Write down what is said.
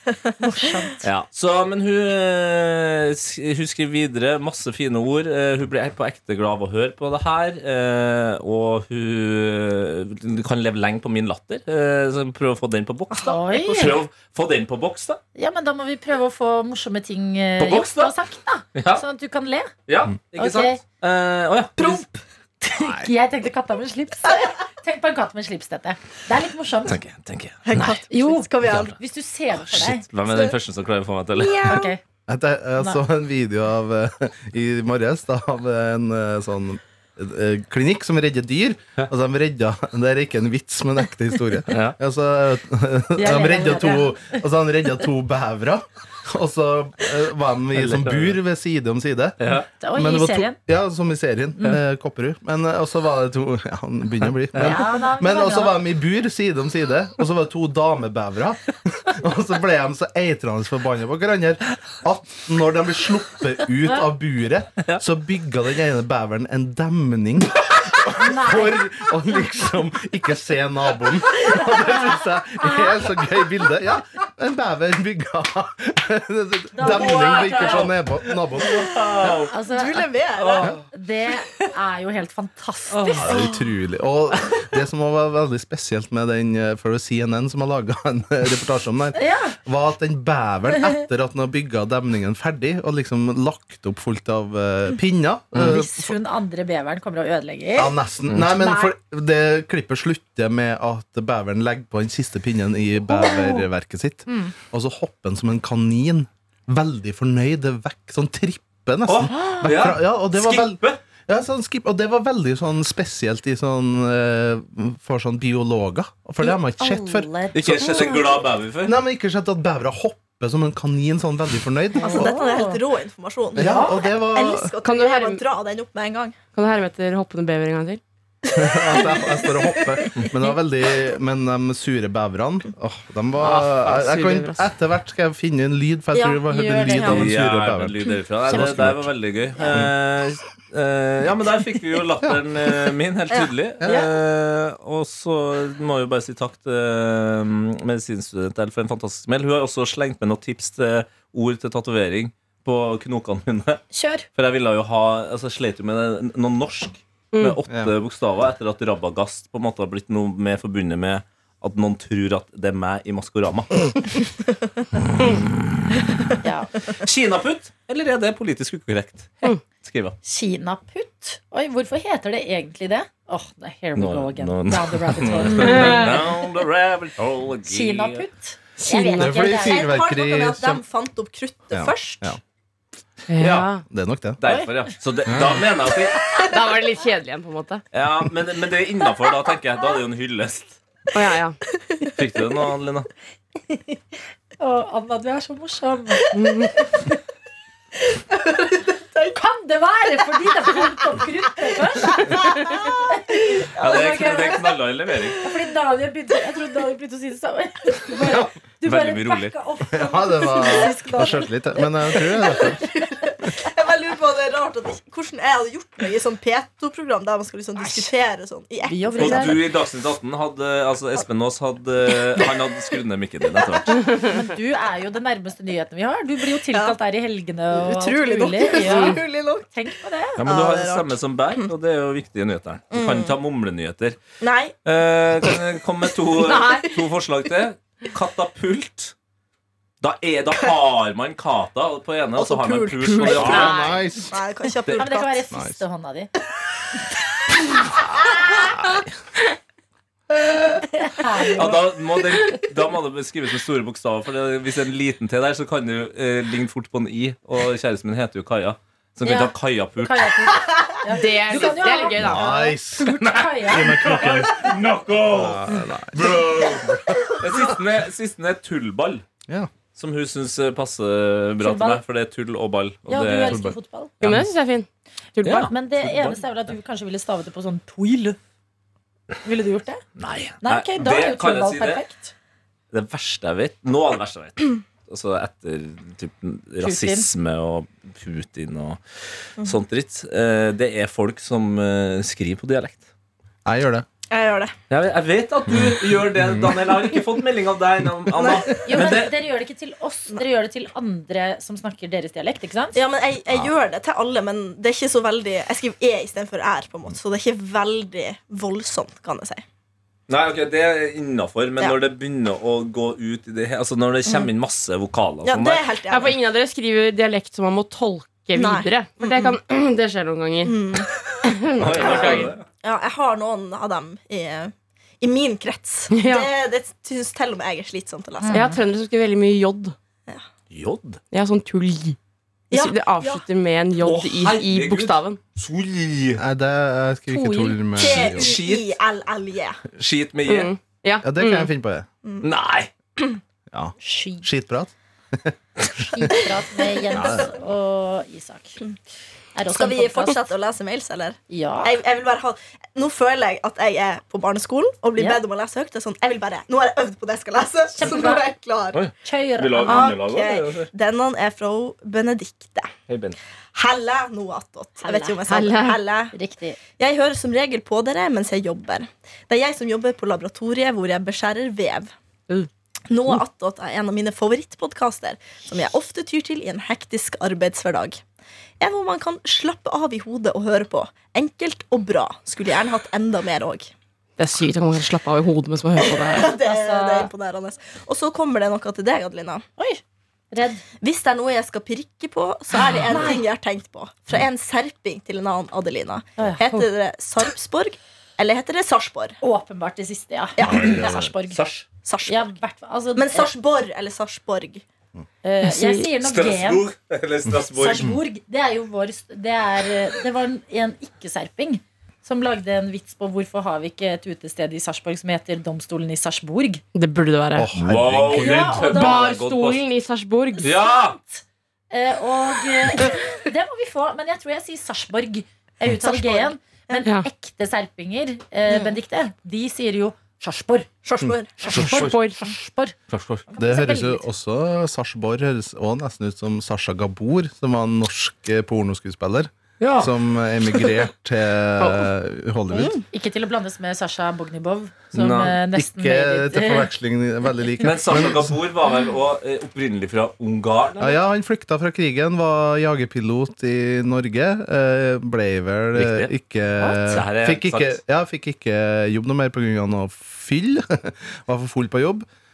Ja. Så, men hun, eh, sk- hun skriver videre masse fine ord. Eh, Hun blir på ekte glad av å høre på det her. eh, Og hun eh, kan leve lenge på min latter. Eh, Så prøv å få den på boks, da. Oi. Prøv å få den på boks, da. Ja, men da må vi prøve å få morsomme ting eh, På boks, gjort og da. sagt, da. Ja, Sånn at du kan le. ja ikke Ok. sant? Eh, å ja. Mm. Promp! Jeg tenkte katta med slips. Tenk på en katt med slips, dette. Det er litt morsomt. Tenker jeg. tenker jeg. En katt med Jo. slips, kaviar. Hvis du ser det for deg. Shit, Hvem er den første som klarer å få meg til å le? Ok. Jeg, te- jeg så en video av, eh, i morges da, av en eh, sånn eh, klinikk som redder dyr. Altså, de redda, Det er ikke en vits, men en ekte historie. Ja. Altså, de ler redda av to, altså, han redda to bevere, og så eh, var de i sånn bur ved side om side. Ja. Oi, Men i det var serien. Mm. To, ja, som i serien. eh, Kopperud. Men eh, og så var det to Ja, han begynner å bli. Men, Ja, da, men det var også bra. var de i bur side om side, og så var det to damebevere. Og så ble de så eitrende forbanna på hverandre at når de ble sluppet ut av buret, så bygga den ene beveren en demning. For å liksom ikke se naboen. Og det syns jeg er så gøy bilde. Ja, en bever bygga demning for ikke å se nebo- naboen. altså, Du leverer. Det er jo helt fantastisk. Ja, det er utrolig. Og det som også var veldig spesielt med den eh, for det var CNN som har laga en eh, reportasje om den, var at den beveren, etter at den har bygga demningen ferdig og liksom lagt opp fullt av eh, pinner eh, Hvis hun andre beveren kommer og ødelegger. ja, nesten. Nei, men for det klippet slutter med at beveren legger på den siste pinnen i beververket sitt. Og så hopper den som en kanin, veldig fornøyd, vekk. Sånn trippe, nesten. Å, Vekk ja. fra, ja, og det var vel- Skippe! ja, sånn skip, og det var veldig sånn spesielt i sånn, eh, for sånn biologer. For det har man ikke sett før. Alle- Ikke sett en glad baby før. Nei, men ikke sett at bævere hopper som en kanin, sånn veldig fornøyd. Altså, dette er helt rå informasjon. ja, og det var Jeg at elsker at Kan du du bare herme- drar den opp med en gang. Kan du herme etter hoppende bever en gang til? jeg, jeg står og hopper. Men det var veldig Men de sure beverne åh, de var Ah, faen, jeg, sure jeg bever, kan, ass. Etter hvert skal jeg finne en lyd, for jeg Ja, tror jeg bare hørte gjør det, en lyd av den sure Jævlig beveren. lyd derifra. Nei, det der var veldig gøy. Eh, eh, ja, men der fikk vi jo latteren eh, min, helt tydelig. Eh, og så må jeg jo bare si takk til eh, medisinstudent Elle for en fantastisk mail. Hun har også slengt med noen tips til ord til tatovering på knokene mine. Kjør! For jeg ville jo ha Altså, jeg slet jo med det- noe norsk med åtte bokstaver etter at Rabagast på en måte har blitt noe mer forbundet med at noen tror at det er meg i Maskorama. Ja. Kinaputt, eller er det politisk ukorrekt? Skriver Kinaputt? Oi, hvorfor heter det egentlig det? Åh, no, here we Nå- go again. nå- nå- Down the rabbit hole. Down the rabbit hole again. Kinaputt? Jeg vet Det ikke. er fordi Jeg Det er, har noe fyrverkeri med at kjem- de fant opp kruttet Ja. først. Ja. Ja. Det er nok det. Derfor, ja. Så det, da mener jeg at det, Da var det litt kjedelig igjen, på en måte. ja, men, men det er innafor, da, tenker jeg. Da er det jo en hyllest. Å, ja, ja. Fikk du det nå, Lina? å, Anna, du er så morsom. Kan det være fordi det fant opp kruttet først? Ja, det er, det er knallhard levering. Fordi Daniel begynte Jeg trodde Daniel begynte å si det samme. Du bare, du bare Veldig mye rolig. backa opp. Ja, det var Jeg skjønte litt, men jeg tror det er derfor. Jeg bare lurer på det er rart at Hvordan jeg hadde gjort meg i sånn P2-program der man skal liksom diskutere sånn i ett. Vi jobber Og ikke du i Dagsnytt 18 hadde Altså, Espen Aas hadde Han hadde skrudd ned mikken din etter hvert. Du er jo det nærmeste nyheten vi har. Du blir jo tilkalt der i helgene. Og alt Utrolig nok. mulig. Ja. Utrolig nok. Tenk på det. Ja, men du Ja, har det er rart. stemme som bær, og det er jo viktige nyheter. Du kan ta mumlenyheter. Nei. Eh, kan jeg komme med to, to forslag til? Katapult. Da, er, da har man kata på ene, og så har man pult. pult på det andre. Ah, nice. Nei, jeg kan ikke ha Ja, men det kan være pultkatt. siste hånda di. Ja, da, må det, da må det beskrives med store bokstaver, for det, hvis det er en liten T der, så kan det jo, eh, ligne fort på en I. Og kjæresten min heter jo Kaja. Som kan Ja. ta kajapult. Kajakk. Det er, Du kan jo det er litt gøy, da. Nice! Kajakk. Med kroken. Knock off! Bro! Det siste, siste er tullball. Ja. Som hun syns passer bra Tullball? til meg, for det er tull og ball. Og Ja, du det, elsker fotball. Jo, men det syns jeg er fin. Tullball. Ja. Men det eneste er vel at du kanskje ville stavet det på sånn twill. Ville du gjort det? Nei, Nei, ok, Da det er jo kan jeg tullball si det. perfekt. Mm. Det verste jeg vet Nå er det verste jeg vet Altså etter typ, rasisme og Putin og sånt dritt eh, Det er folk som eh, skriver på dialekt Jeg gjør det. Jeg gjør det. jeg, jeg vet at du gjør det, Daniel Jeg har ikke fått melding av deg, Anna Jo, men Men det- Dere gjør det ikke til oss, dere gjør det til andre som snakker deres dialekt. ikke sant? Ja, men jeg, jeg gjør det til alle, men det er ikke så veldig Jeg skriver E istedenfor R, på en måte, så det er ikke veldig voldsomt, kan jeg si. Nei, ok, det er innenfor Men Ja. når det begynner å gå ut i det, Altså når det kommer inn masse vokaler Ja, sånn det er der, jeg helt Ja, for enig. i. ingen av dere skriver dialekt som man må tolke Nei. videre. For det, kan, det skjer noen ganger. Oi, Beklager. Mm. Ja, jeg har noen av dem i, i min krets. Ja. Det, det syns til og med jeg er slitsomt å lese. Jeg har trøndere som skriver veldig mye J. Jod? Jeg har sånn tull. Ja, Det avslutter med en J Å, i, i herregud. bokstaven. Sol Nei, det jeg skriver ikke tull med Skit. T-u-i-l-l-j. Skit med J Mm. Ja. Ja, det kan jeg finne på. jeg. Nei Ja. Sky Skitprat. skitprat med Jens og Isak. Er også Skal en vi podcast. fortsette å lese mails, eller? Ja. Jeg, jeg vil bare ha Nå føler jeg at jeg er på barneskolen og blir Ja. bedt om å lese høyt. Det er sånn, jeg vil bare, Nå har jeg øvd på det jeg skal lese, så nå Kjempebra. er jeg klar. Oi. Kjør. Vi lager underlag også, Ok, Denne er fra Benedikte. Hei, Bent Helle noe attåt. Jeg vet ikke om jeg sa det. Helle. Helle. Riktig. Jeg hører som regel på dere mens jeg jobber. Det er jeg som jobber på laboratoriet hvor jeg beskjærer vev. Uh. Noe attåt er en av mine favorittpodkaster, som jeg ofte tyr til i en hektisk arbeidshverdag. En hvor man kan slappe av i hodet og høre på. Enkelt og bra. Skulle gjerne hatt enda mer òg. Det er sykt at man kan slappe av i hodet mens man hører på det. Det, Altså- det er imponerende. Og så kommer det noe til deg, Adelina. Oi. Redd. Hvis det er noe jeg skal pirke på, så er det en ting jeg har tenkt på. Fra en serping til en annen Adelina. Ja. Heter det Sarpsborg, eller heter det Sarpsborg? Åpenbart det siste, ja. Ja. Det er Sarpsborg. Sars Sarpsborg. Ja, hvert fall. Altså, Men Sarpsborg eller Sarpsborg? eh, jeg sier nok G-en. Eller Strasbourg Sarpsborg. Det er jo vår st- Det, er, eh, det var en, en ikke-serping som lagde en vits på hvorfor har vi ikke et utested i Sarpsborg som heter Domstolen i Sarpsborg. Det burde det være. Å, herregud. Ja, og da- Barstolen i Sarpsborg. Ja! Eh, og eh, det må vi få. Men jeg tror jeg sier Sarpsborg. Jeg uttaler Sarpsborg. G-en. Men Ja. Mm. ekte serpinger, eh, Benedikte, de sier jo Sarpsborg. Sarpsborg. Mm. Sarpsborg. Sarpsborg. Det høres jo også Sarpsborg høres også nesten ut som Sasha Gabor, som var en norsk eh, pornoskuespiller Ja. som emigrerte til Hollywood. Ikke til å blandes med Sasha Bognibov, Mm. som Nei, eh, nesten Ikke made it. til forveksling veldig lik. Men Sasha Gabor var vel også eh, opprinnelig fra Ungarn? Ja, ja, han flykta fra krigen, var jagerpilot i Norge. eh, Ble vel eh, Riktig. ikke What? Det her er fikk ikke, sant. ja, fikk ikke jobb noe mer pga. noe fyll. Var for full på jobb.